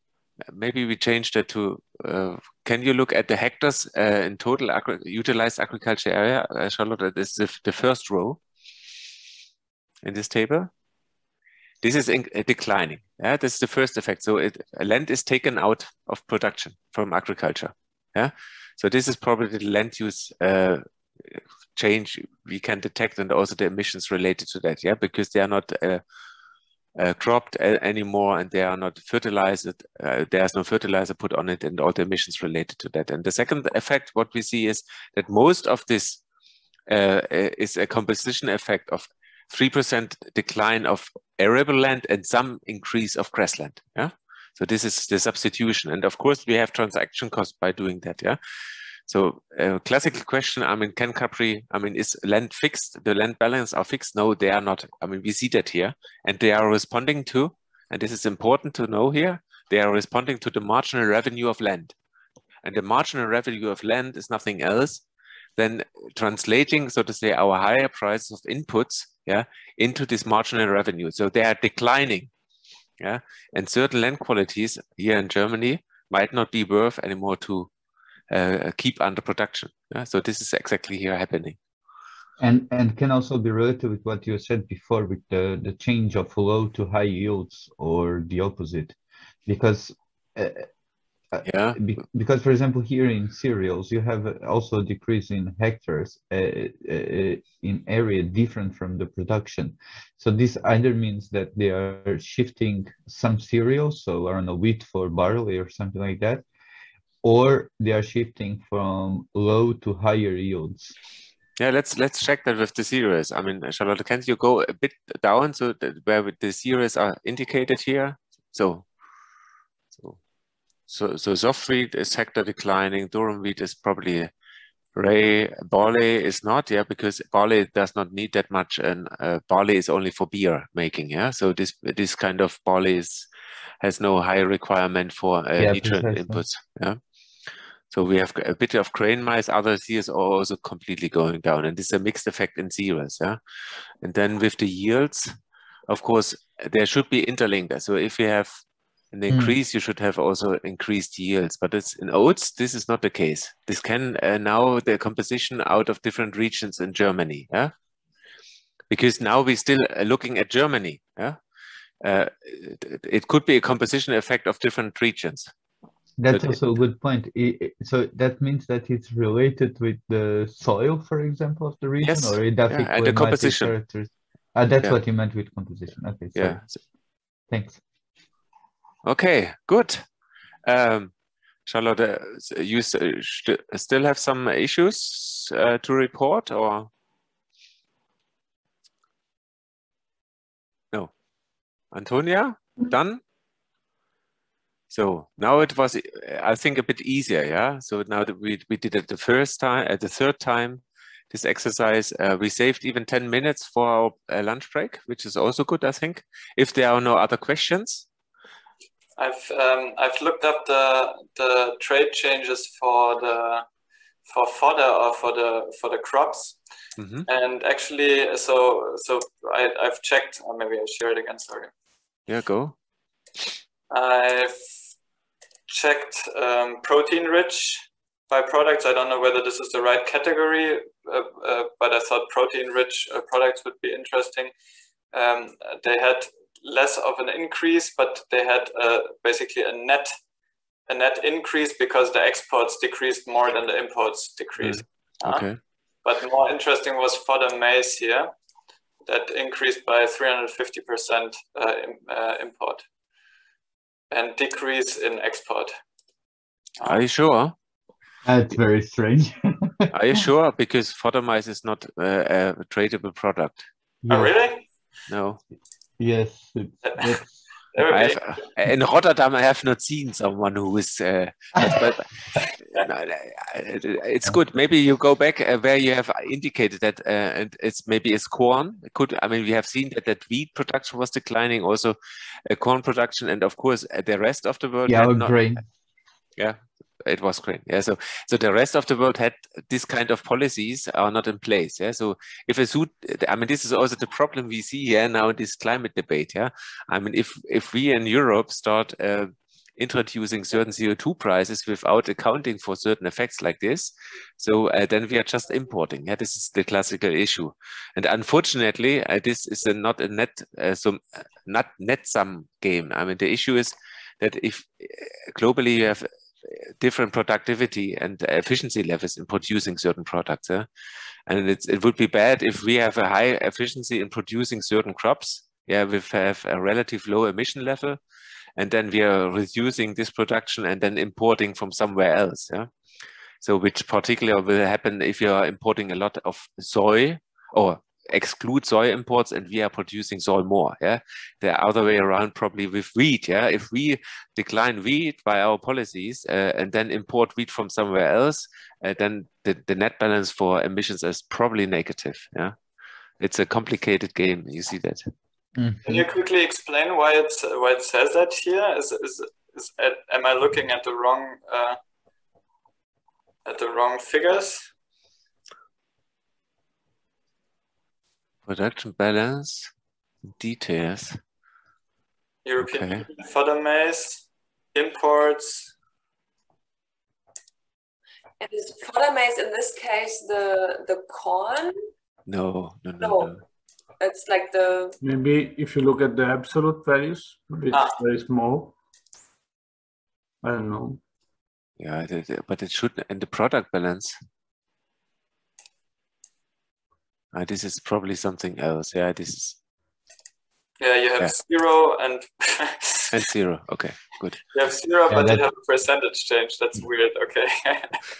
maybe we change that to, uh, can you look at the hectares uh, in total agri utilized agriculture area, uh, Charlotte? This is the, first row in this table. This is in, uh, declining. Yeah, this is the first effect. So it, land is taken out of production from agriculture. Yeah, so this is probably the land use uh, change we can detect, and also the emissions related to that. Yeah, because they are not uh, uh, cropped anymore and they are not fertilized. Uh, there's no fertilizer put on it and all the emissions related to that. And the second effect, what we see is that most of this uh, is a composition effect of 3% decline of arable land and some increase of grassland. Yeah. So this is the substitution. And of course we have transaction costs by doing that. Yeah. So a classical question, I mean, can Capri, I mean, is land fixed? The land balance are fixed? No, they are not. I mean, we see that here and they are responding to, and this is important to know here, they are responding to the marginal revenue of land. And the marginal revenue of land is nothing else than translating, so to say, our higher prices of inputs yeah, into this marginal revenue. So they are declining. Yeah, and certain land qualities here in Germany might not be worth anymore to uh, keep under production. Yeah? So this is exactly here happening. And and can also be related with what you said before with the, the change of low to high yields or the opposite, because uh, uh yeah be, because for example here in cereals you have also a decrease in hectares uh, uh, in area different from the production so this either means that they are shifting some cereals so i don't know wheat for barley or something like that or they are shifting from low to higher yields. Yeah, let's let's check that with the cereals. I mean, Charlotte, can you go a bit down so that where the cereals are indicated here? So, so, so, so soft wheat is hectare declining. Durum wheat is probably Ray barley is not, yeah, because barley does not need that much, and uh, barley is only for beer making, yeah. So this this kind of barley is, has no high requirement for uh, yeah, nutrient inputs, yeah. So we have a bit of grain maize, other years are also completely going down. And this is a mixed effect in cereals. Yeah. And then with the yields, of course, there should be interlinked. So if you have an hmm. increase, mm. you should have also increased yields. But it's in oats, this is not the case. This can uh, now the composition out of different regions in Germany. Yeah. Because now we're still uh, looking at Germany. Yeah. Uh, it, it could be a composition effect of different regions. That's also a good point. so that means that it's related with the soil, for example, of the region, yes. or yeah, the composition. Ah, that's yeah. what you meant with composition. Okay. So yeah. Thanks. Okay. Good. Um, Charlotte, uh, you st still have some issues uh, to report, or no? Antonia, done? So now it was, I think, a bit easier, yeah. So now that we we did it the first time, at uh, the third time, this exercise, uh, we saved even ten minutes for our uh, lunch break, which is also good, I think. If there are no other questions, I've um, I've looked up the the trade changes for the for fodder or for the for the crops, mm -hmm. and actually, so so I I've checked, or maybe I'll share it again. Sorry. Yeah, go. I've checked um, protein rich byproducts. I don't know whether this is the right category, uh, uh, but I thought protein rich uh, products would be interesting. Um, they had less of an increase, but they had uh, basically a net a net increase because the exports decreased more than the imports decreased. Mm. Okay. But more interesting was fodder maize here. that increased by 350% uh, uh, import and decrease in export. Are you sure? That's very strange. Are you sure? Because fodder maize is not uh, a tradable product. Oh, really? No. Yes, it's, that's I have, in Rotterdam, I have not seen someone who is. Uh, but, but it's good. Maybe you go back uh, where you have indicated that, uh, and it's maybe it's corn. It could I mean we have seen that that wheat production was declining, also uh, corn production, and of course uh, the rest of the world. yeah, not, grain. Yeah, it was green. Yeah, so so the rest of the world had this kind of policies are not in place. Yeah, so if a suit, I mean, this is also the problem we see here now in this climate debate. Yeah, I mean, if if we in Europe start uh, introducing certain CO2 prices without accounting for certain effects like this, so uh, then we are just importing. Yeah, this is the classical issue, and unfortunately, uh, this is a, not a net uh, sum, not net sum game. I mean, the issue is that if uh, globally you have different productivity and efficiency levels in producing certain products. Yeah? And it's, it would be bad if we have a high efficiency in producing certain crops. Yeah, we have a relative low emission level, and then we are reducing this production and then importing from somewhere else. Yeah. So which particularly will happen if you are importing a lot of soy or exclude soy imports and we are producing soy more. Yeah, the other way around probably with wheat. Yeah, if we decline wheat by our policies uh, and then import wheat from somewhere else, uh, then the, the net balance for emissions is probably negative. Yeah, it's a complicated game. You see that. Mm. Can you quickly explain why it's why it says that here? Is is, is am I looking at the wrong uh, at the wrong figures? Production balance details. European Okay. fodder maize, imports. And is fodder maize in this case the the corn? No, no, no, No. no. It's like the Maybe if you look at the absolute values, it's Ah. very small. I don't know. Yeah, the- the- but it should in the product balance. Uh, this is probably something else. Yeah, this is Yeah, you have Yeah. zero and and zero. Okay, good. you have zero, Yeah, but that- you have a percentage change. That's weird. Okay.